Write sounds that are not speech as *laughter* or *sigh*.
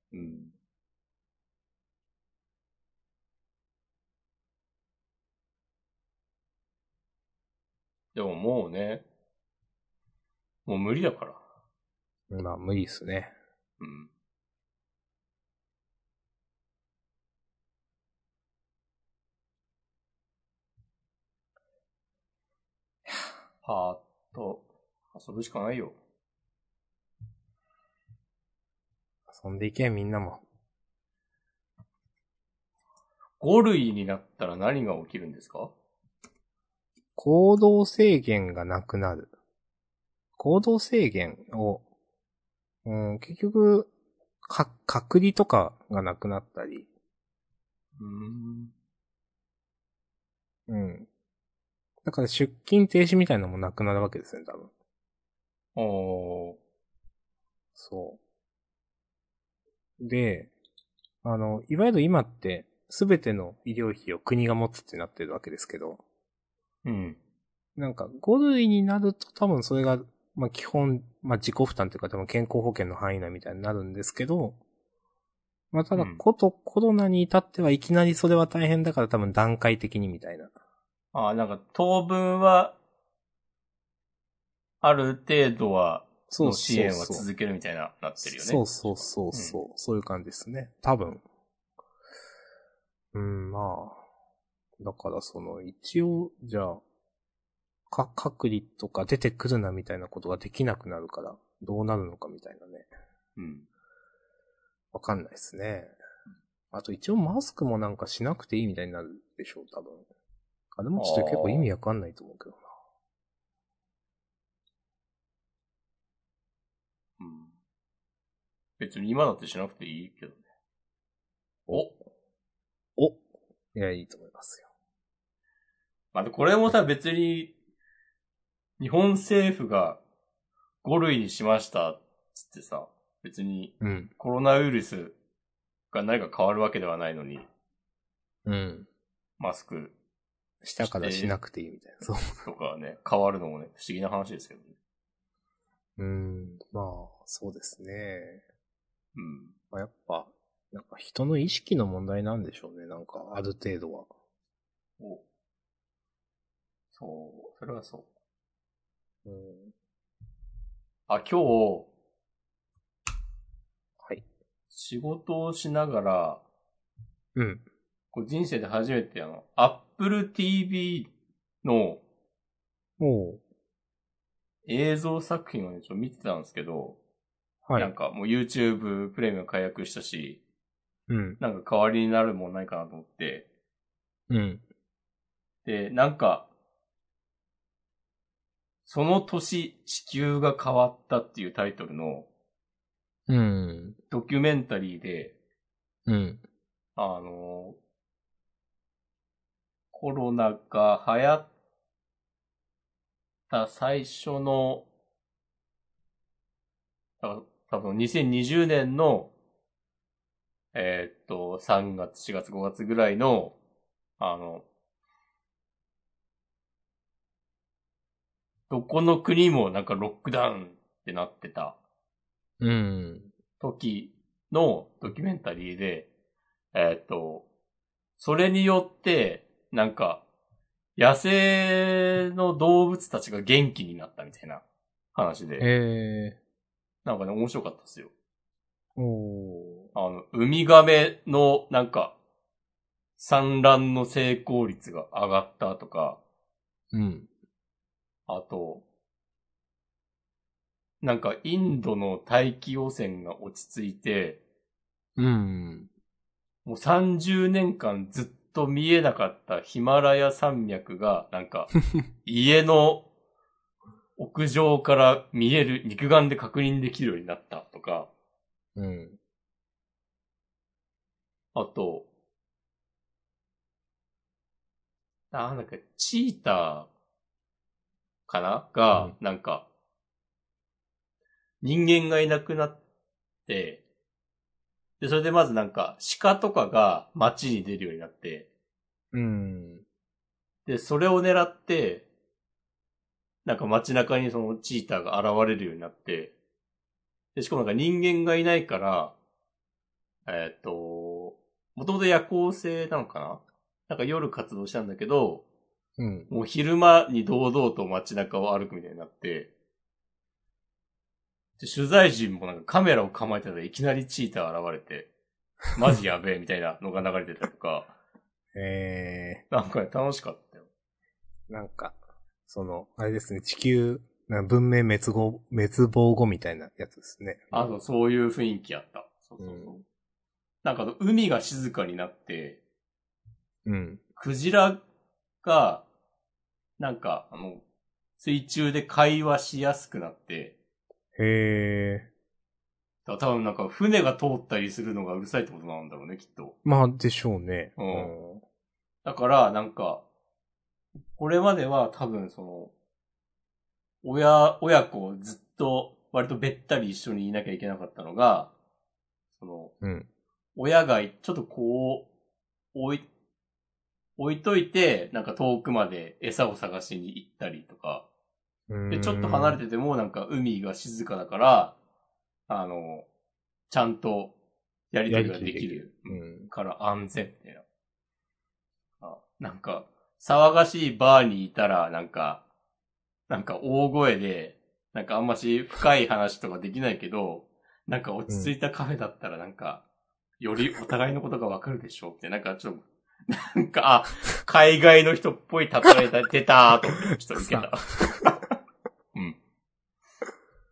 うん。でももうね、もう無理だから。まあ無理ですね。うん。パーッと遊ぶしかないよ。遊んでいけ、みんなも。 5類になったら何が起きるんですか行動制限がなくなる。行動制限を、うん、結局、か、隔離とかがなくなったり、うーん。うん。だから出勤停止みたいなのもなくなるわけですね、多分。おー。そう。で、あの、いわゆる今って、すべての医療費を国が持つってなってるわけですけど、うん。なんか5類になると多分それが、まあ基本、まあ自己負担というか多分健康保険の範囲内みたいになるんですけど、まあただうんことコロナに至ってはいきなりそれは大変だから多分段階的にみたいな。ああ、なんか当分は、ある程度は、そのうそう支そう援は続けるみたいな、なってるよね。そうそうそうそう、そういう感じですね。多分。うん、まあ。だからその、一応、じゃあ、か、隔離とか出てくるなみたいなことができなくなるから、どうなるのかみたいなね。うん。わかんないですね。あと一応マスクもなんかしなくていいみたいになるでしょう、多分。あれもちょっと結構意味わかんないと思うけどな。うん。別に今だってしなくていいけどね。おおいや、いいと思いますよ。まあ、これもさ、別に、日本政府が5類にしました、つってさ、別にうん。コロナウイルスが何か変わるわけではないのに、うん。マスクしたからしなくていいみたいな。そう。とかね、変わるのもね、不思議な話ですけどね。うーん、まあ、そうですね。うん。まあ、やっぱ、なんか人の意識の問題なんでしょうね、なんか、ある程度は。おそう、それはそう。うん。あ、今日、はい。仕事をしながら、うん。こう人生で初めてあの、Apple TV のおう映像作品をね、ちょっと見てたんですけど、はなんい。かもう YouTube プレミアム解約したし、うん。なんか代わりになるもんないかなと思って、うん。で、なんか、その年、地球が変わったっていうタイトルのうん。ドキュメンタリーで、うん。あの、コロナが流行った最初の、あ多分2020年の、えーっと、3月、4月、5月ぐらいの、あの、どこの国もなんかロックダウンってなってたうん。時のドキュメンタリーで、えーっと、それによって、なんか、野生の動物たちが元気になったみたいな話で、えなんかね、面白かったですよ。ー。おあの、ウミガメの、なんか、産卵の成功率が上がったとか、うん。あと、なんかインドの大気汚染が落ち着いて、うん。もう30年間ずっと見えなかったヒマラヤ山脈が、なん *laughs* か、家の屋上から見える、肉眼で確認できるようになったとか、うん。あと、なんだっけ、チーターかなうがん、なんか、人間がいなくなって、で、それでまずなんか、鹿とかが街に出るようになって、うん。で、それを狙って、なんか街中にそのチーターが現れるようになって、で、しかもなんか人間がいないから、えーっ、と、もともと夜行性なのかななんか夜活動したんだけど、うん。もう昼間に堂々と街中を歩くみたいになって、で取材陣もなんかカメラを構えてたらいきなりチーター現れて、マジやべえみたいなのが流れてたとか、えなんかね楽しかったよ。ー、なんか、その、あれですね、地球、なんか文明滅亡、滅亡後みたいなやつですね。あと、そういう雰囲気あった。そうそうそう。なんかあの、海が静かになって、うん。クジラが、なんか、あの、水中で会話しやすくなって、へえ。だ多分なんか船が通ったりするのがうるさいってことなんだろうね、きっと。まあ、でしょうね。うんだから、なんか、これまでは多分その、親、親子をずっと割とべったり一緒にいなきゃいけなかったのが、その、うん。親がちょっとこう、置い、置いといて、なんか遠くまで餌を探しに行ったりとか、うん。で、ちょっと離れててもなんか海が静かだから、あの、ちゃんとやり取りができるうん。から安全みたいな。あなんか、騒がしいバーにいたら、なんか、なんか大声で、なんかあんまし深い話とかできないけど、なんか落ち着いたカフェだったらなんか、よりお互いのことがわかるでしょうって、なんかちょっと、なんか、あ、海外の人っぽい例えが出たーと思って、ちょっと受けた。うん。